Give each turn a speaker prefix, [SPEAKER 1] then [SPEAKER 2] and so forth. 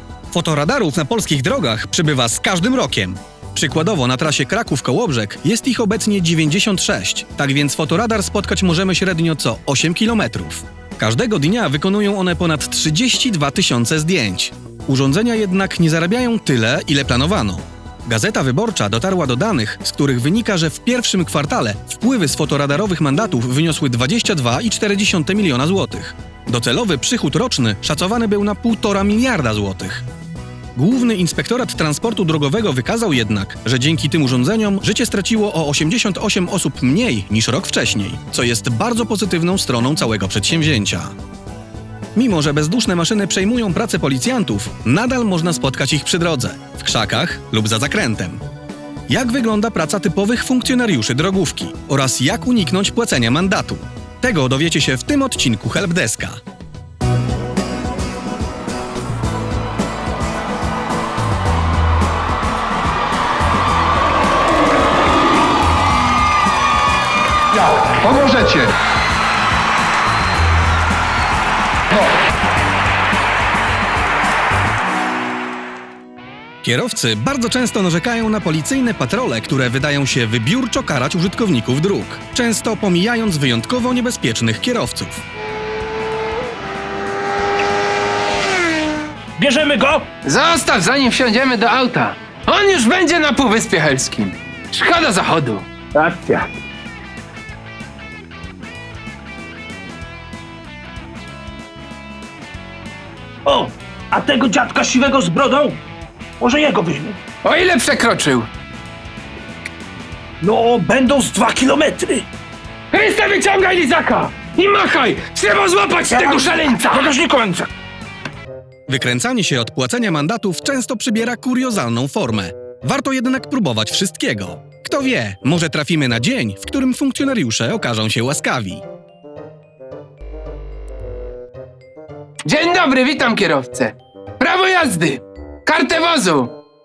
[SPEAKER 1] Fotoradarów na polskich drogach przybywa z każdym rokiem. Przykładowo na trasie Kraków-Kołobrzeg jest ich obecnie 96, tak więc fotoradar spotkać możemy średnio co 8 km. Każdego dnia wykonują one ponad 32 tysiące zdjęć. Urządzenia jednak nie zarabiają tyle, ile planowano. Gazeta Wyborcza dotarła do danych, z których wynika, że w pierwszym kwartale wpływy z fotoradarowych mandatów wyniosły 22,4 miliona złotych. Docelowy przychód roczny szacowany był na 1,5 miliarda złotych. Główny Inspektorat Transportu Drogowego wykazał jednak, że dzięki tym urządzeniom życie straciło o 88 osób mniej niż rok wcześniej, co jest bardzo pozytywną stroną całego przedsięwzięcia. Mimo, że bezduszne maszyny przejmują pracę policjantów, nadal można spotkać ich przy drodze, w krzakach lub za zakrętem. Jak wygląda praca typowych funkcjonariuszy drogówki oraz jak uniknąć płacenia mandatu? Tego dowiecie się w tym odcinku Helpdeska.
[SPEAKER 2] Pomożecie! No,
[SPEAKER 1] Kierowcy bardzo często narzekają na policyjne patrole, które wydają się wybiórczo karać użytkowników dróg, często pomijając wyjątkowo niebezpiecznych kierowców.
[SPEAKER 3] Bierzemy go!
[SPEAKER 4] Zostaw, zanim wsiądziemy do auta. On już będzie na Półwyspie Helskim. Szkoda zachodu.
[SPEAKER 3] Akcja. O! A tego dziadka siwego z brodą? Może jego weźmie?
[SPEAKER 4] O ile przekroczył?
[SPEAKER 3] No, będą z dwa kilometry.
[SPEAKER 4] Chryste, wyciągaj lizaka! I machaj! Trzeba złapać tego szaleńca!
[SPEAKER 3] Chociaż nie kończę.
[SPEAKER 1] Wykręcanie się od płacenia mandatów często przybiera kuriozalną formę. Warto jednak próbować wszystkiego. Kto wie, może trafimy na dzień, w którym funkcjonariusze okażą się łaskawi.
[SPEAKER 4] Dzień dobry, witam kierowcę. Prawo jazdy! Kartę wozu!